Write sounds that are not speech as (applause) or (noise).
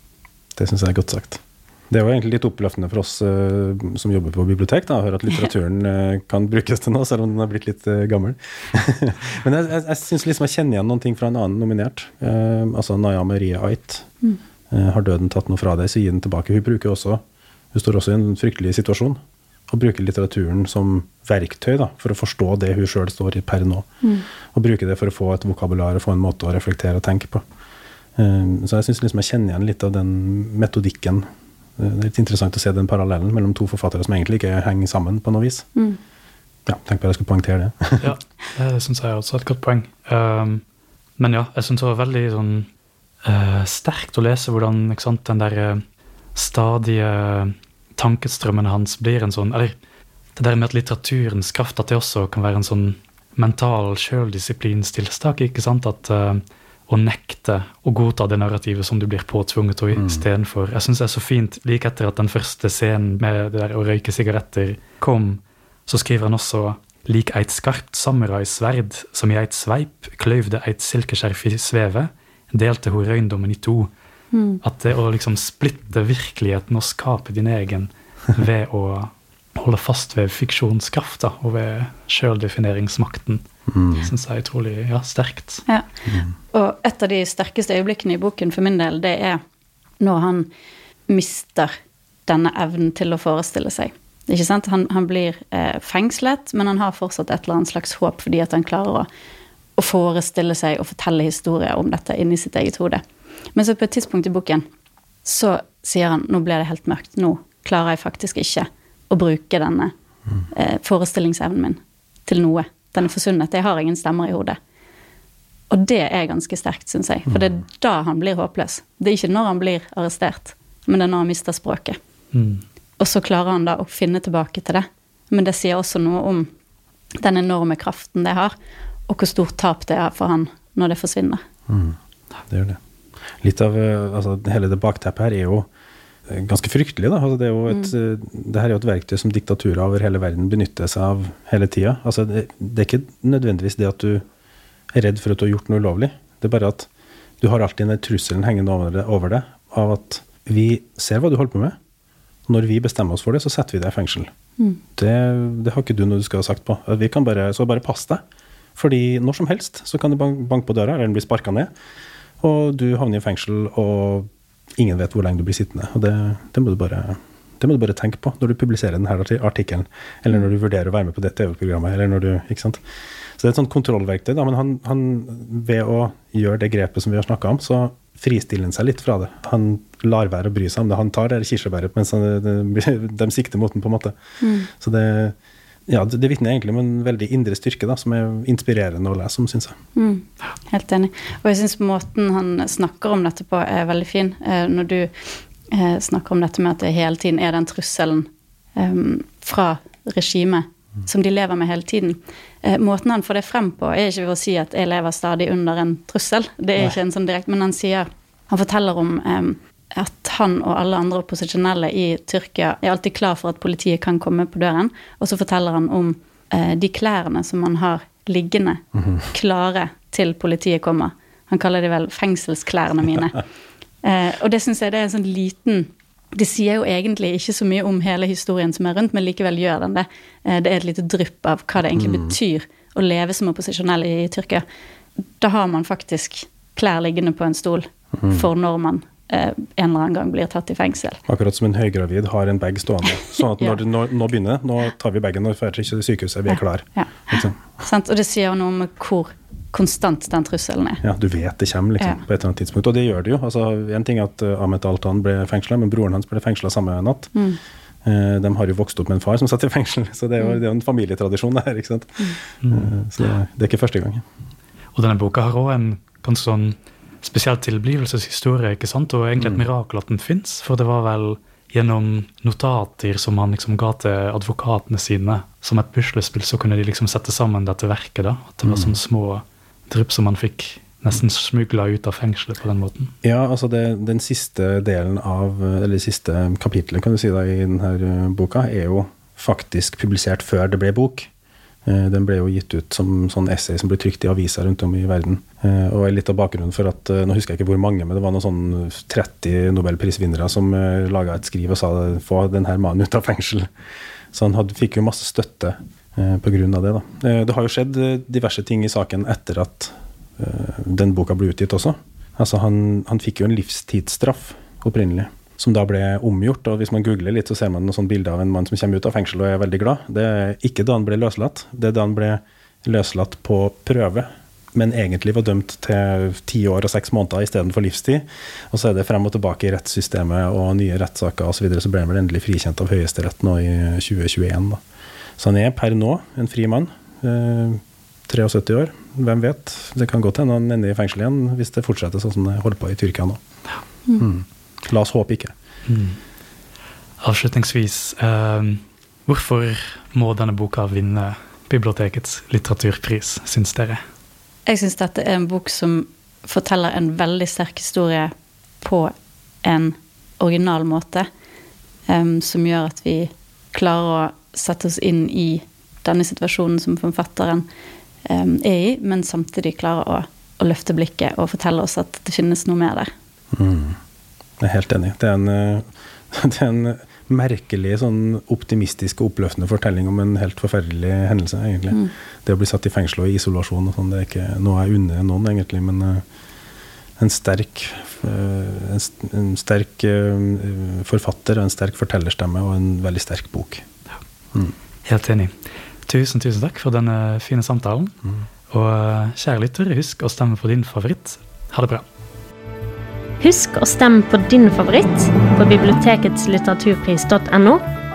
Det syns jeg er godt sagt. Det er jo egentlig litt oppløftende for oss uh, som jobber på bibliotek, da, å høre at litteraturen uh, (laughs) kan brukes til noe, selv om den har blitt litt uh, gammel. (laughs) Men jeg, jeg, jeg syns liksom jeg kjenner igjen noen ting fra en annen nominert, altså Naya Marie Ait. Mm. har døden tatt noe fra deg, så gi den tilbake. Hun, bruker også, hun står også i en fryktelig situasjon og bruker litteraturen som verktøy da, for å forstå det hun sjøl står i per nå. Mm. Og bruke det for å få et vokabular og få en måte å reflektere og tenke på. Um, så jeg syns liksom jeg kjenner igjen litt av den metodikken det er litt interessant å se den parallellen mellom to forfattere som egentlig ikke henger sammen på noe vis. Mm. Ja, tenk på at jeg skulle poengtere det. (laughs) ja, det syns jeg også er et godt poeng. Um, men ja, jeg syns det var veldig sånn uh, sterkt å lese hvordan sant, den der uh, stadige tankestrømmen hans blir en sånn Eller det der med at litteraturens kraft, at det også kan være en sånn mental sjøldisiplinstiltak, Ikke sant? At uh, å nekte å godta det narrativet som du blir påtvunget til mm. istedenfor. Jeg syns det er så fint, like etter at den første scenen med det der å røyke sigaretter kom, så skriver han også lik eit skarpt samuraisverd som i eit sveip kløyvde eit silkeskjerf i svevet, delte ho røyndommen i to. Mm. At det å liksom splitte virkeligheten og skape din egen ved å holde fast ved fiksjonskrafta og ved sjøldefineringsmakten. Mm. Syns jeg er utrolig ja, sterkt. Ja. Mm. Og et av de sterkeste øyeblikkene i boken for min del, det er når han mister denne evnen til å forestille seg. Ikke sant? Han, han blir eh, fengslet, men han har fortsatt et eller annet slags håp fordi at han klarer å, å forestille seg og fortelle historier om dette inni sitt eget hode. Men så på et tidspunkt i boken så sier han nå ble det helt mørkt. Nå klarer jeg faktisk ikke å bruke denne eh, forestillingsevnen min til noe. Den er forsvunnet. Jeg har ingen stemmer i hodet. Og det er ganske sterkt, syns jeg. For det er mm. da han blir håpløs. Det er ikke når han blir arrestert, men det er når han mister språket. Mm. Og så klarer han da å finne tilbake til det. Men det sier også noe om den enorme kraften det har, og hvor stort tap det er for han når det forsvinner. Mm. Det gjør det. Litt av eh, altså, Hele det bakteppet her er jo ganske fryktelig. Da. Altså, det, er et, mm. Eh, det, her er jo et verktøy som diktaturer over hele verden benytter seg av hele tida. Altså, det, det, er ikke nødvendigvis det at du er redd for at du har gjort noe ulovlig. Det er bare at du har alltid den trusselen hengende over deg av at vi ser hva du holder på med. Når vi bestemmer oss for det, så setter vi deg i fengsel. Mm. Det, det, har ikke du noe du skal ha sagt på. Vi kan bare, så bare pass deg. Fordi når som helst så kan det banke på døra, eller den blir sparka ned, og du havner i fengsel. og ingen vet hvor lenge du blir sittende. Og det, det, må bare, det, må du bare, tenke på når du publiserer denne artikkelen, eller når du vurderer å være med på det TV-programmet. eller når du, ikke sant? Så det er et sånt kontrollverktøy. Da, men han, han, ved å gjøre det grepet som vi har snakka om, så fristiller han seg litt fra det. Han lar være å bry seg om det. Han tar det kirsebæret mens han, de, (laughs) de sikter mot den, på en måte. Mm. Så det ja, det, vitner egentlig om en veldig indre styrke da, som er inspirerende å lese om, syns jeg. Mm, helt enig. Og jeg syns måten han snakker om dette på, er veldig fin. Eh, når du eh, snakker om dette med at det hele tiden er den trusselen eh, fra regimet mm. som de lever med hele tiden. Måten han får det frem på, er ikke ved å si at jeg lever stadig under en trussel. Det er Nei. ikke en sånn direkte, men han sier Han forteller om at han og alle andre opposisjonelle i Tyrkia er alltid klar for at politiet kan komme på døren. Og så forteller han om eh, de klærne som han har liggende, mm -hmm. klare til politiet kommer. Han kaller de vel fengselsklærne mine. (laughs) eh, og det syns jeg det er en sånn liten Det sier jo egentlig ikke så mye om hele historien som er rundt, men likevel gjør den det. Eh, det er et lite drypp av hva det egentlig mm. betyr å leve som opposisjonell i Tyrkia. Da har man faktisk klær liggende på en stol mm. for når man en eller annen gang blir tatt i fengsel. Akkurat som en høygravid har en bag stående. Sånn at (laughs) når, ja. nå, nå, begynner nå tar vi bagen og drar til sykehuset, vi er klar. Ja. Ja. Og det sier jo noe om hvor konstant den trusselen er. Ja, du vet det kommer liksom, ja. på et eller annet tidspunkt. Og det gjør det jo. Altså, en ting er at uh, Ahmed Altan ble fengsla, men broren hans ble fengsla samme natt. Mm. Uh, de har jo vokst opp med en far som satt i fengsel, så det er jo, mm. det er en familietradisjon, Der, ikke sant? Mm. Så det, det, er ikke første gang. Og denne boka har òg en ganske sånn spesiell tilblivelseshistorie, ikke sant? og egentlig et mm. mirakel at den fins, for det var vel gjennom notater som han liksom ga til advokatene sine, som et puslespill, så kunne de liksom sette sammen dette verket. da, At det var mm. sånne små drypp som han fikk nesten smugla ut av fengselet på den måten. Ja, altså det, den siste delen av, eller det siste kapitlet kan du si da, i denne eh, boka, er jo faktisk publisert før det ble bok. Eh, den ble jo gitt ut som sånn essay som ble trykt i aviser rundt om i verden. Eh, og litt av bakgrunnen for at, Nå husker jeg ikke hvor mange, men det var noen sånn 30 nobelprisvinnere som laga et skriv og sa få denne mannen ut av fengsel. Så han hadde, fikk jo masse støtte Eh, Pga. det. da. Eh, det har jo skjedd eh, diverse ting i saken etter at den boka ble utgitt også. Altså han, han fikk jo en livstidsstraff opprinnelig, som da ble omgjort. og Hvis man googler litt, så ser man noe sånt bilde av en mann som kommer ut av fengsel og er veldig glad. Det er ikke da han ble løslatt, det er da han ble løslatt på prøve. Men egentlig var dømt til ti år og seks måneder istedenfor livstid. Og så er det frem og tilbake i rettssystemet og nye rettssaker osv. Så, videre, så ble han vel endelig frikjent av Høyesterett nå i 2021. da. Så han er per nå en fri mann. Eh, 73 år. Hvem vet? Det kan godt hende han ender i fengsel igjen hvis det fortsetter sånn som det holder på i Tyrkia nå. Mm. La oss håpe ikke. Mm. Avslutningsvis, eh, hvorfor må denne boka vinne bibliotekets litteraturpris, syns dere? Jeg syns dette er en bok som forteller en veldig sterk historie på en original måte, um, som gjør at vi klarer å sette oss inn i denne situasjonen som forfatteren um, er i, men samtidig klarer å, å, løfte blikket og fortelle oss at det finnes noe mer der. Mm. Jeg er helt enig. Det er en, eh, (laughs) det er en merkelig, sånn optimistisk og oppløftende fortelling om en helt forferdelig hendelse, egentlig. Mm. Det å bli satt i fengsel og i isolasjon og sånn, det er ikke noe jeg unner noen, egentlig. Men uh, en sterk, uh, en, en sterk forfatter forfatter, en sterk fortellerstemme og en veldig sterk bok. Mm. Helt enig. Tusen, tusen takk for denne fine samtalen. Mm. Og eh, kjære lytter, husk å stemme på din favoritt. Ha det bra. Husk å stemme på din favoritt på biblioteketslitteraturpris.no